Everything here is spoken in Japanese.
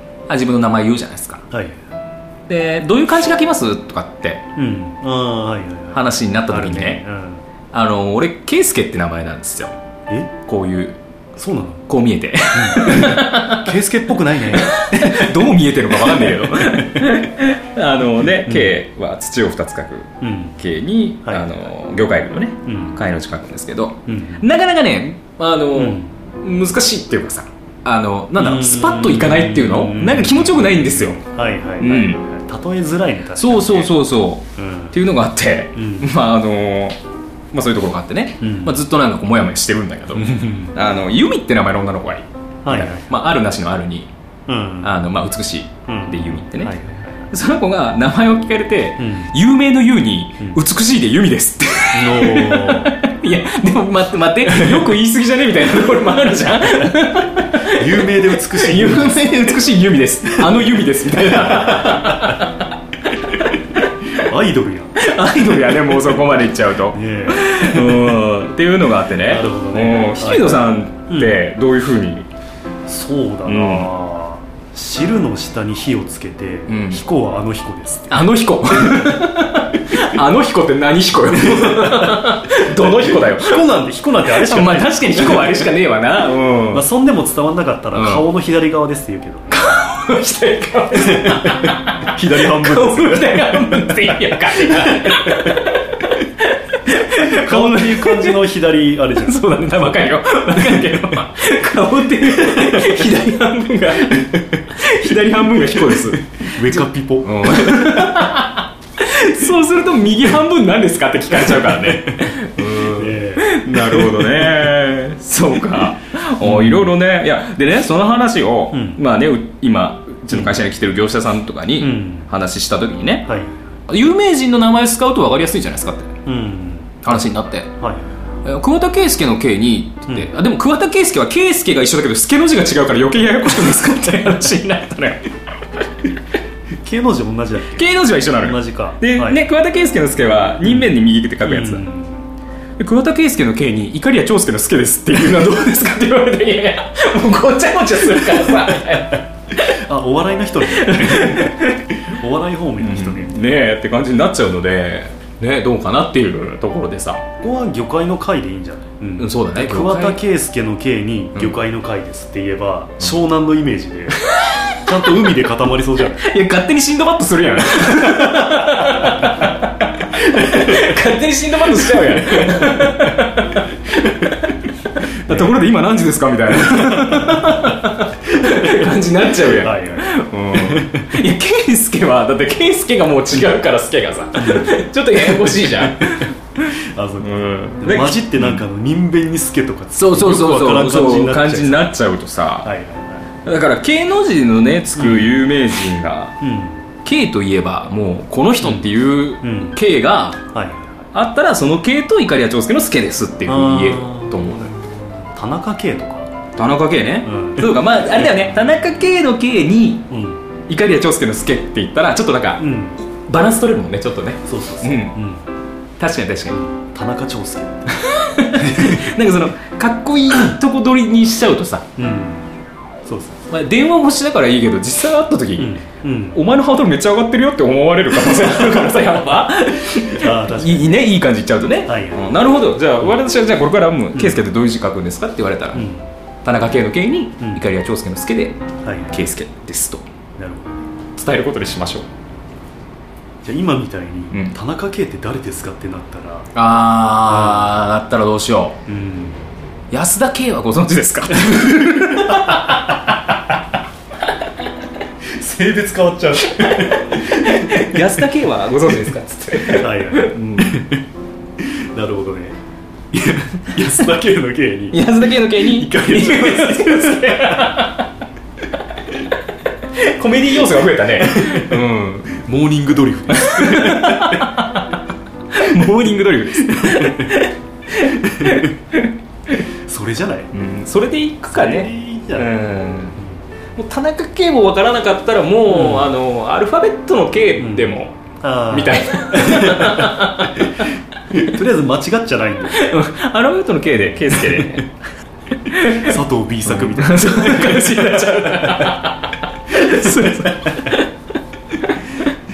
あ自分の名前言うじゃないですかはいでどういう感じが来ますとかってうんああはいはいはい話になったあ時るにねね、うあのー俺圭介って名前なんですよんえこういうそうなのこう見えて 圭介っぽくないねどう見えてるのか分かんないけど あのね圭、は土を二つ書くうん圭に、はいあのー魚介類のねうん貝の字書くんですけどうんなかなかねあの、難しいっていうかさあのなんだろううんスパッといかないっていうのうんなんか気持ちよくないんですよはいはいはい、うはいん例えづらいね確かにそねうそうそうそううっんていうのがあって、うんまああのまあそういうところがあってね、うんまあ、ずっとなんかこうモヤモヤしてるんだけど、うんあのユミって名前の女の子がいい、はいはいまあ、あるなしのあるにうんあの、まあ、美しいでユミってね、はいはいはいその子が名前を聞かれて、うん有名のユに、うん美しいでユミですって のいやでも待って待ってよく言い過ぎじゃねみたいなところもあるじゃん 有名で美しい有名で美しいユミですあのユミですみたいなアイドルやんねアイドルやねもうそこまでいっちゃうとえうんっていうのがあってねなるほどねうん姫野さんってどういうふうにそうだな、汁の下に火をつけて、ん彦はあの彦ですあの彦 あの彦って何彦 よどの彦だよ彦なんで彦なんてあれし かまあ確かに彦はあれしかねえわなうんまあ、そんでも伝わんなかったら、うん顔の左側ですって言うけど、左半顔分でみたいなって意味わかんないす顔っていう感じの左あれじゃんそうだね、わかるよ。わかるけど、顔って、 左半分が、左半分が彦です。上かピポそうすると、右半分なんですかって聞かれちゃうからね。えなるほどね。そうか。おいろいろね。いや、でね、その話を、うんまあね、う今、うちの会社に来てる業者さんとかうにん話した時にねえ、はい有名人の名前使うと分かりやすいじゃないですかってうん話になって。はいえ桑田佳祐の K にって言って、うあでも桑田佳祐は佳祐が一緒だけど助の字が違うから余計ややこしくないですかっていう話になったのよ K の字同じだっ K の字は一緒なけの同よじかで、はいね、桑田佳祐の助は人面に右手で書くやつだ、うんで桑田佳祐の K に怒りや長介の助ですっていうのはどうですかって言われていやいやもうごちゃごちゃするからさあお笑いの人ねお笑い方面の人ね、ねえって感じになっちゃうのでねえどうかなっていうところでさここは魚介の貝でいいんじゃない、うんそうだね桑田佳祐の圭に魚介の貝ですって言えば、湘南のイメー ジでちゃんと海で固まりそうじゃないいや勝手にシンドバッドするやん勝手にシンドバッドしちゃうや んところで今何時ですかみたいな感じになっちゃうやん、はいはいうん、いやケイスケはだってケイスケがもう違うからスケがさちょっとややこしいじゃん、あそうか、んでも混じってなんかあの人弁にすけとかつそうそうそうよくわからそんうそう感感じじにになっなっちゃうとさ、ちゃうはいはだから芸能人のねつく有名人が、いはい K といえばもうこの人ってんいうう K がうんはいはいあったらその K と怒りや長介の助ですっていうふうに言えると思うのよはい田中圭とか田中圭ね、うんそうかまああれだよね田中圭の K にうん怒りや長介の助って言ったらちょっとなんか、うんバランス取れるもんねちょっとねそうそうそう、うんん確かに確かに田中長介なんかそのかっこいいとこ取りにしちゃうとさ、うんそうそうまあ、電話越しだからいいけど実際会った時、うん、うん、お前のハードルめっちゃ上がってるよって思われる可能性あるからさやっ ぱああ確かいにいねいい感じいっちゃうとね、はいはいうんなるほどじゃあ私はじゃあこれからも「圭介ってどういう字書くんですか?」って言われたら、うん田中圭の圭にうん怒りや長介の助ではい圭介ですとなるほど伝えることにしましょうじゃあ今みたいに、うん田中圭って誰ですかってなったらあーだったらどうしようんう安田圭はご存知ですか正性別変わっちゃう 安田圭はご存知ですかつ ってはいはい、なるほどねいや安田圭の圭に安田圭の圭に一回やっちゃいますコメディ要素が増えたねうんモーニングドリフモーニングドリフです、それじゃないうん、それでいくかそれねいいんじうゃない、んもう田中圭もわからなかったらもう、んあのアルファベットの K でも、あーみたいとりあえず間違っちゃないんでなアルファベットの K で圭介で佐藤 B 作みたいな、そんな感じになっちゃう